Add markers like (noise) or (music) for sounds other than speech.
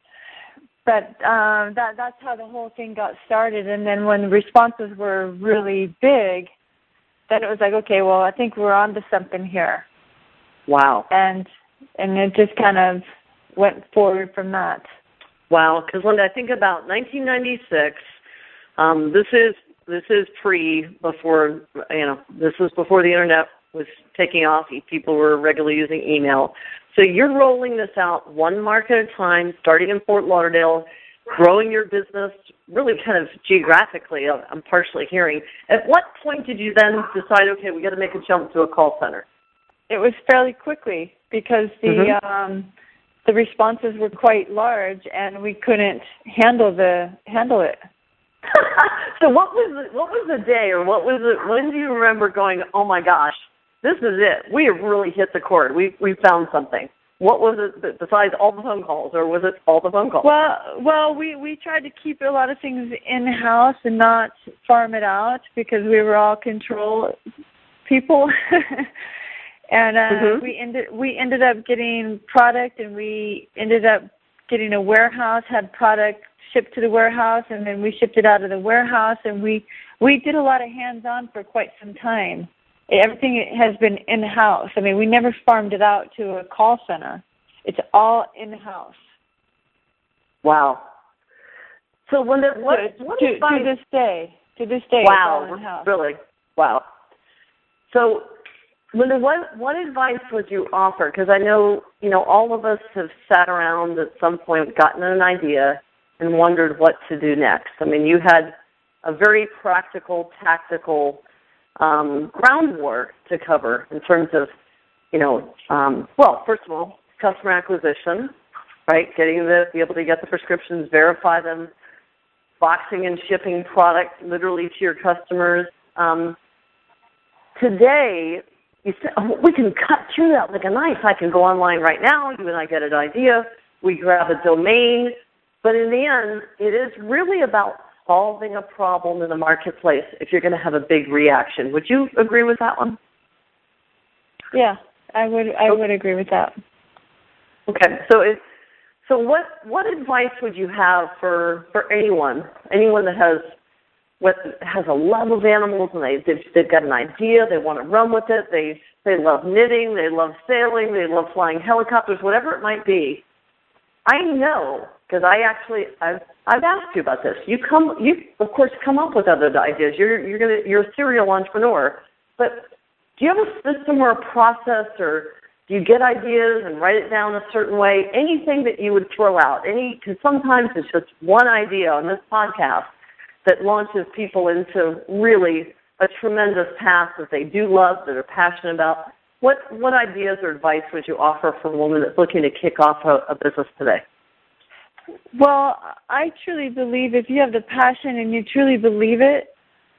but um, that that's how the whole thing got started. And then when the responses were really big, then it was like, okay, well, I think we're on to something here. Wow. And and it just kind of went forward from that. Wow, because when I think about 1996, um, this is this is pre before you know this was before the internet was taking off. People were regularly using email. So you're rolling this out one market at a time, starting in Fort Lauderdale, growing your business really kind of geographically. I'm partially hearing. At what point did you then decide, okay, we got to make a jump to a call center? It was fairly quickly because the mm-hmm. um, the responses were quite large, and we couldn't handle the handle it. (laughs) so what was the, what was the day, or what was it? When do you remember going, oh my gosh, this is it. We have really hit the chord. We we found something. What was it besides all the phone calls, or was it all the phone calls? Well, well, we we tried to keep a lot of things in house and not farm it out because we were all control people. (laughs) and uh, mm-hmm. we ended we ended up getting product, and we ended up getting a warehouse, had product shipped to the warehouse, and then we shipped it out of the warehouse, and we we did a lot of hands on for quite some time everything has been in house. I mean, we never farmed it out to a call center. It's all in house. Wow. So when it, what, what to, to this day, to this day, wow. Really, wow. So, Linda, what what advice would you offer? Because I know you know all of us have sat around at some point, gotten an idea, and wondered what to do next. I mean, you had a very practical, tactical um, groundwork to cover in terms of, you know, um, well, first of all, customer acquisition, right? Getting the be able to get the prescriptions, verify them, boxing and shipping product literally to your customers. Um, today, you oh, we can cut through that like a knife. I can go online right now. You and I get an idea. We grab a domain. But in the end, it is really about solving a problem in the marketplace if you're going to have a big reaction. Would you agree with that one? Yeah, I would. I would agree with that. Okay, so it's so what what advice would you have for for anyone anyone that has what has a love of animals and they they've, they've got an idea they want to run with it they they love knitting they love sailing they love flying helicopters whatever it might be I know because I actually I've I've asked you about this. You come you of course come up with other ideas. You're you're gonna you're a serial entrepreneur. But do you have a system or a process or do you get ideas and write it down a certain way? Anything that you would throw out? Any because sometimes it's just one idea on this podcast that launches people into really a tremendous path that they do love, that are passionate about. What what ideas or advice would you offer for a woman that's looking to kick off a, a business today? Well, I truly believe if you have the passion and you truly believe it